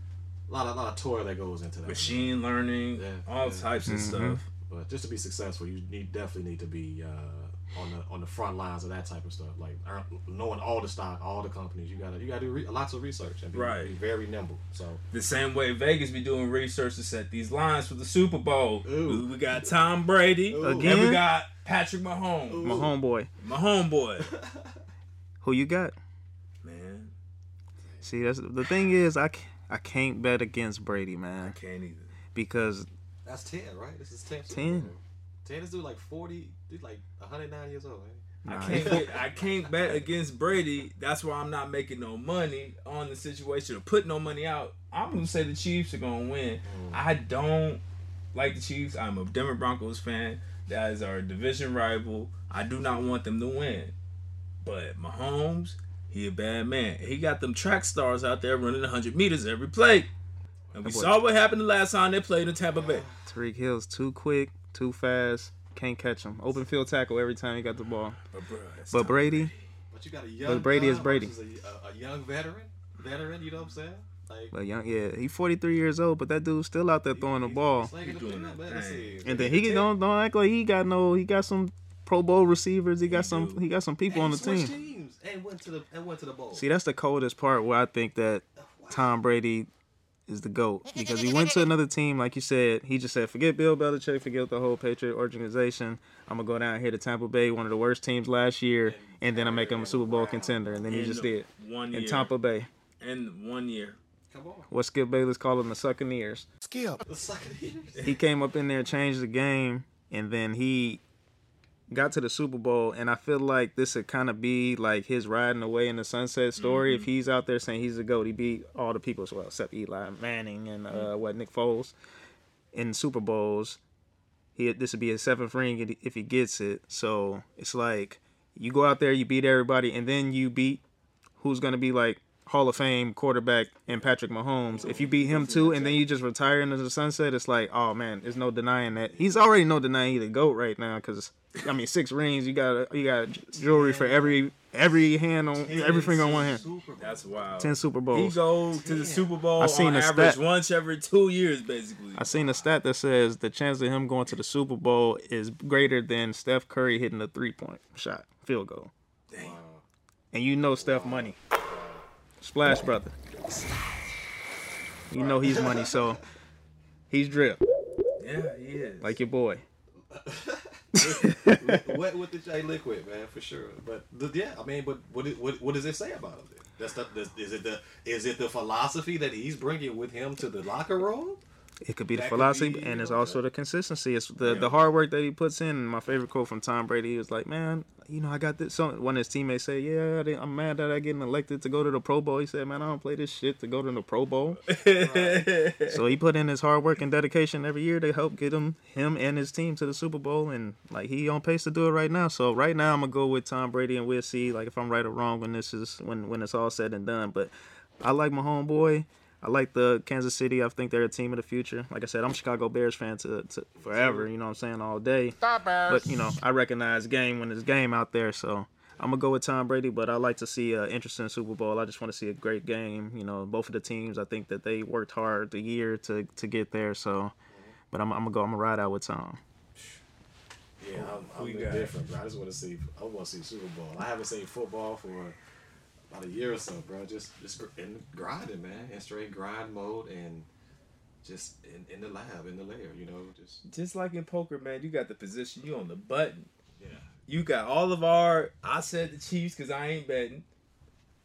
lot of, lot of toil that goes into that. Machine learning, Yeah, all yeah. types of Mhm. stuff. But just to be successful, you need definitely need to be uh, on the on the front lines of that type of stuff. Like earn- knowing all the stock, all the companies. You gotta you gotta do re- lots of research and be, Right. be very nimble. So The same way Vegas be doing research to set these lines for the Super Bowl. Ooh. We got Tom Brady Ooh. and Again? we got Patrick Mahomes, Ooh. My homeboy, my homeboy. who you got? Man, See, that's the thing is, I ca- I can't bet against Brady, man. I can't either. because that's ten, right? This is ten. Super 10. Bowl. Damn, this dude like forty, dude like 109 years old. Man. I can't get, I can't bet against Brady. That's why I'm not making no money on the situation or put no money out. I'm gonna say the Chiefs are gonna win. Mm. I don't like the Chiefs. I'm a Denver Broncos fan. That is our division rival. I do not want them to win. But Mahomes, he a bad man. He got them track stars out there running 100 meters every play. And we saw what happened the last time they played in Tampa Bay. Tyreek Hill's too quick, too fast. Can't catch him. Open field tackle every time he got the ball. But, bruh, it's But Tom Brady, But you got a young. Brady is Brady. versus A, a, a young veteran, veteran. You know what I'm saying? Like but young, yeah, he's 43 years old, but that dude's still out there throwing the ball. the field, that man. Let's thing. see. And then he don't don't act like he got no. He got some Pro Bowl receivers. He got He some. He got some people on the he team. Teams and went to the and went to the bowl. See, that's the coldest part where I think that Tom Brady is the GOAT because he went to another team, like you said. He just said, forget Bill Belichick, forget the whole Patriot organization. I'm going to go down here to Tampa Bay, one of the worst teams last year, and then I make him a Super Bowl contender. And then he In just did. One year. In Tampa Bay. In one year. Come on, What Skip Bayless called him the Succaneers. the sucker eaters. He came up in there, changed the game, and then he got to the Super Bowl. And I feel like this would kind of be like his riding away in the sunset story. If he's out there saying he's a GOAT, he beat all the people as well, except Eli Manning and uh, what Nick Foles in Super Bowls. He this would be his seventh ring if he gets it. So it's like you go out there, you beat everybody, and then you beat who's going to be like Hall of Fame quarterback and Patrick Mahomes. If you beat him too, and then you just retire into the sunset, it's like, oh man, there's no denying that he's already no denying he's the goat right now. Because I mean, six rings, you got you got jewelry for every every hand on every finger on one hand. That's wild. Ten Super Bowls. He goes to the Super Bowl I seen on a average stat. once every two years, basically. I seen a stat that says the chance of him going to the Super Bowl is greater than Steph Curry hitting a three point shot field goal. Damn. And you know Steph money. Splash brother. You know he's money, so he's drip Yeah, he is. like your boy. wet with the J liquid, man, for sure. But yeah, I mean, but what, what what does it say about him? That's the is it the is it the philosophy that he's bringing with him to the locker room? It could be the That philosophy, be, and it's also the consistency. It's the, Yeah. the hard work that he puts in. And my favorite quote from Tom Brady he was like, "Man, you know, I got this." So one of his teammates say, "Yeah, I'm mad that I getting elected to go to the Pro Bowl." He said, "Man, I don't play this shit to go to the Pro Bowl." so he put in his hard work and dedication every year to help get him, him and his team to the Super Bowl, and like he on pace to do it right now. So right now, I'm gonna go with Tom Brady, and we'll see like if I'm right or wrong when this is when when it's all said and done. But I like my homeboy. I like the Kansas City. I think they're a team of the future. Like I said, I'm a Chicago Bears fan to, to forever. You know what I'm saying all day. But you know, I recognize game when it's game out there. So I'm gonna go with Tom Brady. But I like to see an interesting Super Bowl. I just want to see a great game. You know, both of the teams. I think that they worked hard the year to to get there. So, but I'm, I'm gonna go. I'm gonna ride out with Tom. Yeah, I'm, I'm a different, bro. I just want to see. I want to see Super Bowl. I haven't seen football for about a year or so, bro. Just just in grinding, man, in straight grind mode, and just in, in the lab, in the lair, you know, just Just like in poker, man, you got the position, you on the button. yeah. You got all of our. I said the Chiefs because I ain't betting.